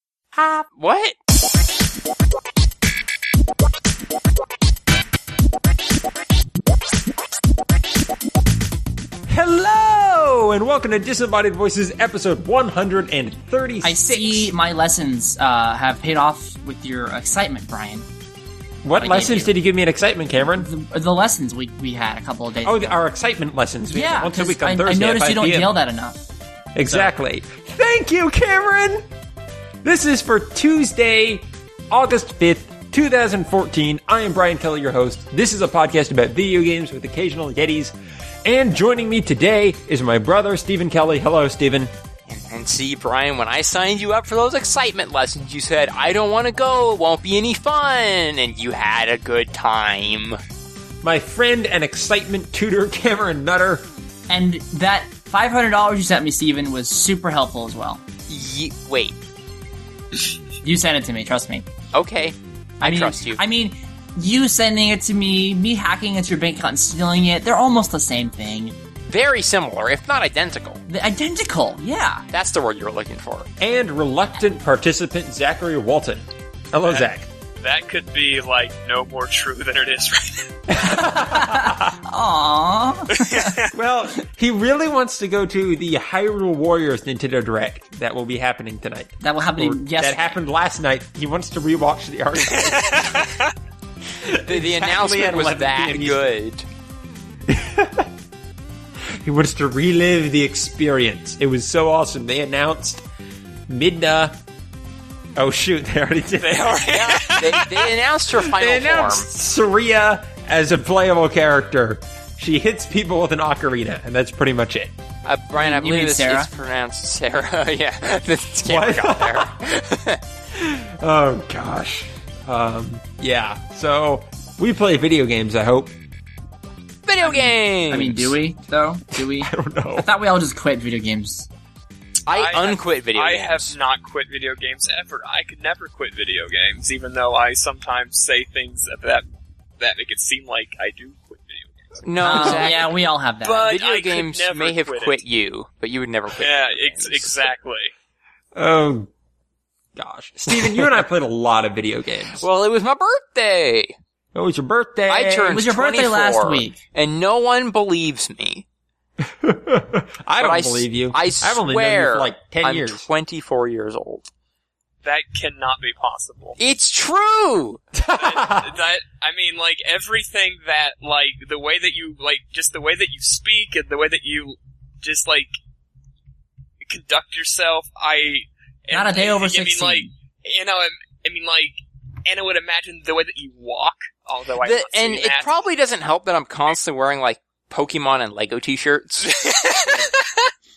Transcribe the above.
Pop What? Hello and welcome to Disembodied Voices, episode 130. I see my lessons uh, have paid off with your excitement, Brian. what I lessons gave you. did you give me in excitement, Cameron? The, the lessons we, we had a couple of days. Oh, ago. our excitement lessons. We yeah. had once a 'cause week on I, I Thursday. noticed at you don't 5 p.m. yell that enough. Exactly. Thank you, Cameron. This is for Tuesday, August 5th, 2014. I am Brian Kelly, your host. This is a podcast about video games with occasional Yetis. And joining me today is my brother, Stephen Kelly. Hello, Stephen. And see, Brian, when I signed you up for those excitement lessons, you said, I don't want to go, it won't be any fun. And you had a good time. My friend and excitement tutor, Cameron Nutter. And that five hundred dollars you sent me, Steven, was super helpful as well. Ye- wait, You sent it to me. Trust me. okay. I, mean, trust you. I mean, you sending it to me, me hacking into your bank account and stealing it—they're almost the same thing. Very similar, if not identical. They're identical. Yeah. That's the word you were looking for. and reluctant participant Zachary Walton. Hello, Zach. That could be like no more true than it is right now. Aww. Well, he really wants to go to the Hyrule Warriors Nintendo Direct that will be happening tonight. that will Or happen. Yes. That happened last night. He wants to rewatch the archive. The, the at announcement was 11 that p.m. good. he wants to relive the experience. It was so awesome. They announced Midna. Oh shoot! They already did. They Yeah, they, they announced her final They form. announced Saria as a playable character. She hits people with an ocarina, and that's pretty much it. Uh, Brian, I You believe mean this Sarah? is pronounced Sarah. yeah, this camera What? got there. Oh gosh. Um, yeah. So we play video games. I hope. Video games. I mean, do we though? Do we? Oh, I don't know. I thought we all just quit video games. I, I have- unquit video I games. have not quit video games ever. I could never quit video games, even though I sometimes say things that that make it seem like I do quit video games. No, Oh, Zach, yeah, we all have that. But video I could games never may have quit it. quit you, but you would never quit. Yeah, video ex- games. exactly. Oh gosh, Steven, you and I played a lot of video games. Well, it was my birthday. it was your birthday. I turned. It was your birthday 24, last week. and no one believes me. I But don't I s- believe you. I have only known you swear for like 10 I'm years. 24 years old. That cannot be possible. It's true. that I mean, like everything that like the way that you like just the way that you speak and the way that you just like conduct yourself. I Not a day I- over I sixteen. Mean, like you know, I, I mean, like, and I would imagine the way that you walk. Although I The- haven't and seen it that. probably doesn't help that I'm constantly wearing like Pokemon and Lego T-shirts.